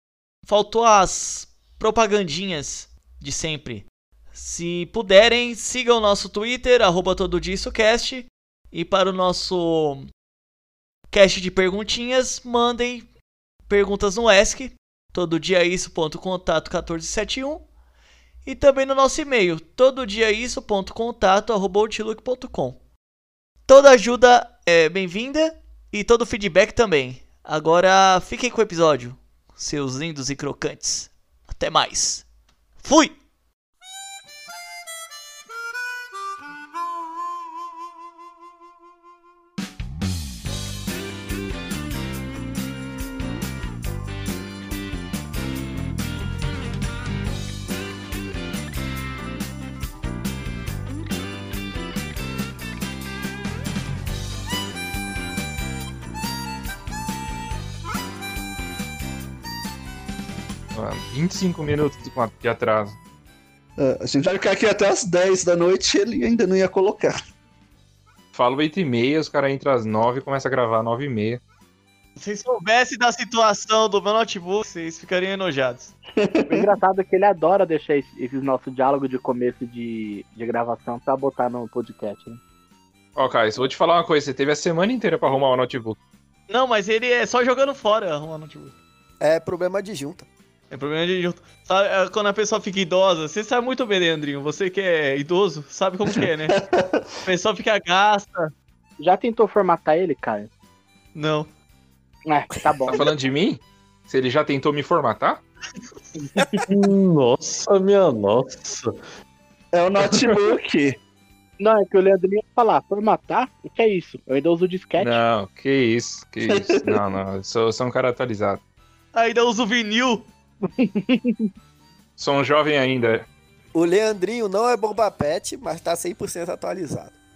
Faltou as propagandinhas de sempre. Se puderem, sigam o nosso Twitter arroba @tododissocast e para o nosso cast de perguntinhas, mandem perguntas no ESC, tododiaisso.contato1471 e também no nosso e-mail, tododiaisso.contato@outlook.com. Toda ajuda é bem-vinda e todo feedback também. Agora fiquem com o episódio, seus lindos e crocantes. Até mais. Fui. Mano, 25 minutos de de atraso. Ah, A gente vai ficar aqui até as 10 da noite e ele ainda não ia colocar. Falo 8 e meia, os caras entram às 9 e começa a gravar 9 e meia. Se soubesse da situação do meu notebook, vocês ficariam enojados. O engraçado é que ele adora deixar esse, esse nosso diálogo de começo de, de gravação pra botar no podcast. Né? Ó, Caio, vou te falar uma coisa, você teve a semana inteira pra arrumar o notebook. Não, mas ele é só jogando fora arrumar notebook. É problema de junta. É problema de junto. Sabe, é, quando a pessoa fica idosa, você sabe muito bem, Leandrinho. Você que é idoso, sabe como que é, né? a pessoa fica gasta. Já tentou formatar ele, Caio? Não. É, tá bom. Tá falando de mim? Se ele já tentou me tá? formatar? Nossa, minha nossa. É o notebook. Não, é que o Leandrinho ia falar, formatar? O que é isso? Eu ainda uso disquete. Não, que isso, que isso. Não, não, eu sou, sou um cara atualizado. Ainda usa o vinil. Sou um jovem ainda. O Leandrinho não é bomba pet, mas tá 100% atualizado.